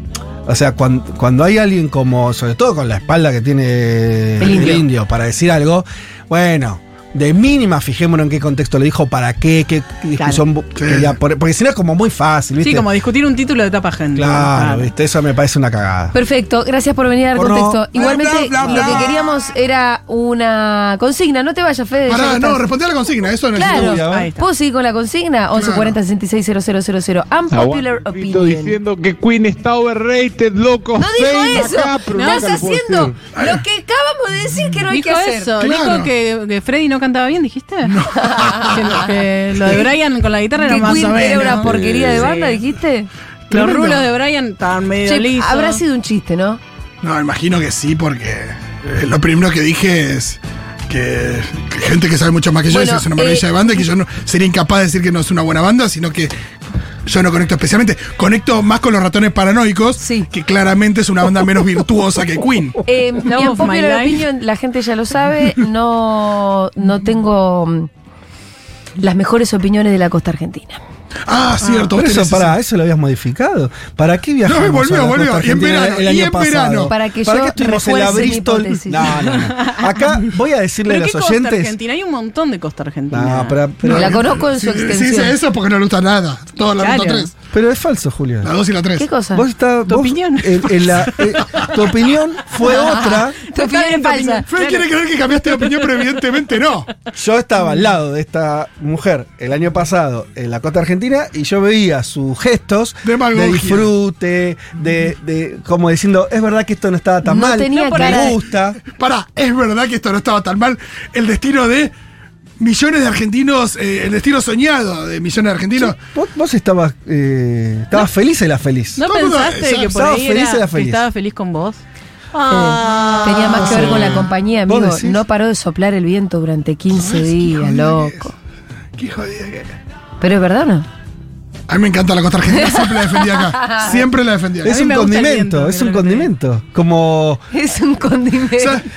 O sea, cuan- cuando, hay alguien como, sobre todo con la espalda que tiene El indio. para decir algo, bueno. De mínima, fijémonos en qué contexto lo dijo, para qué, qué discusión. bu- que ya- por- porque si no es como muy fácil, ¿viste? Sí, como discutir un título de tapa gente. Ah, Claro, ¿viste? Eso me parece una cagada. Perfecto, gracias por venir a dar Por no. contexto. Bla, Igualmente, bla, bla, lo bla. que queríamos era una consigna. No te vayas, Fede. ya Pará, que no, estás- respondí a la consigna, eso no Claro, Uy, a ver. Ahí está. ¿puedo seguir con la consigna? 1140 66 000. Unpopular Aguante, Pito, opinion. diciendo que Queen está overrated, loco. No dijo Fame eso. acá, pero nunca Estás lo puedo haciendo decir. lo que acabamos de decir que no hay dijo que hacer. eso, Claro. dijo que, que Freddy no cantaba bien, dijiste. que, lo, que lo de Brian con la guitarra Que era más Queen o menos. era una porquería de Sí. banda, dijiste. Los Tremendo. rulos de Brian estaban medio Che, lisos. habrá sido un chiste, ¿no? No, imagino que sí, porque eh, lo primero que dije es que que gente que sabe mucho más que yo Bueno, dice es una maravilla eh, de banda y que yo no sería incapaz de decir que no es una buena banda, sino que yo no conecto especialmente. Conecto más con los ratones paranoicos, Sí. que claramente es una banda menos virtuosa que Queen. Eh, Love mi of my unpopular life. opinion, la gente ya lo sabe, no, no tengo mm, las mejores opiniones de la costa argentina. Ah, cierto. Por usted eso, es para eso lo habías modificado. ¿Para qué viajamos? No, volvió, a la volvió. costa Y en argentina verano, el y año en pasado? verano. Para que yo estuvimos en la refuerce mi Bristol? hipótesis. No, no, no. Acá voy a decirle a ¿Pero qué los costa oyentes. Argentina? Hay un montón de costa argentina. No, pero, pero, la conozco en Si su si extensión. dice eso es porque no le gusta nada. Toda la Claro. ruta 3. pero es falso, Julio. La 2 y la 3. ¿Qué cosa? Vos está, Tu vos- opinión. en- en la- eh, tu opinión Ah, fue otra. Tu opinión Está bien, falsa. Fred quiere creer que cambiaste de opinión, pero evidentemente no. Yo estaba al lado de esta mujer el año pasado en la costa argentina y yo veía sus gestos Demagogia. de disfrute, de, de como diciendo, es verdad que esto no estaba tan No mal, tenía cara me de- gusta. Pará, es verdad que esto no estaba tan mal. El destino de millones de argentinos, eh, el destino soñado de millones de argentinos. Vos, vos estabas, eh, estabas feliz, era feliz. ¿No ¿Cómo no? pensaste que por Estaba ahí feliz, era- era que feliz. estaba feliz con vos? Tenía más que ver con la compañía, ¿Vos amigo. decís? No paró de soplar el viento durante 15 ¿Sabés qué días, jodido que loco. es? Qué jodida que es. Pero es verdad, o ¿no? A mí me encanta la costa argentina, siempre la defendí acá. Siempre la defendí acá. Es mí un me gusta el condimento, viento, es un pero- condimento. Como. Es un condimento. O sea,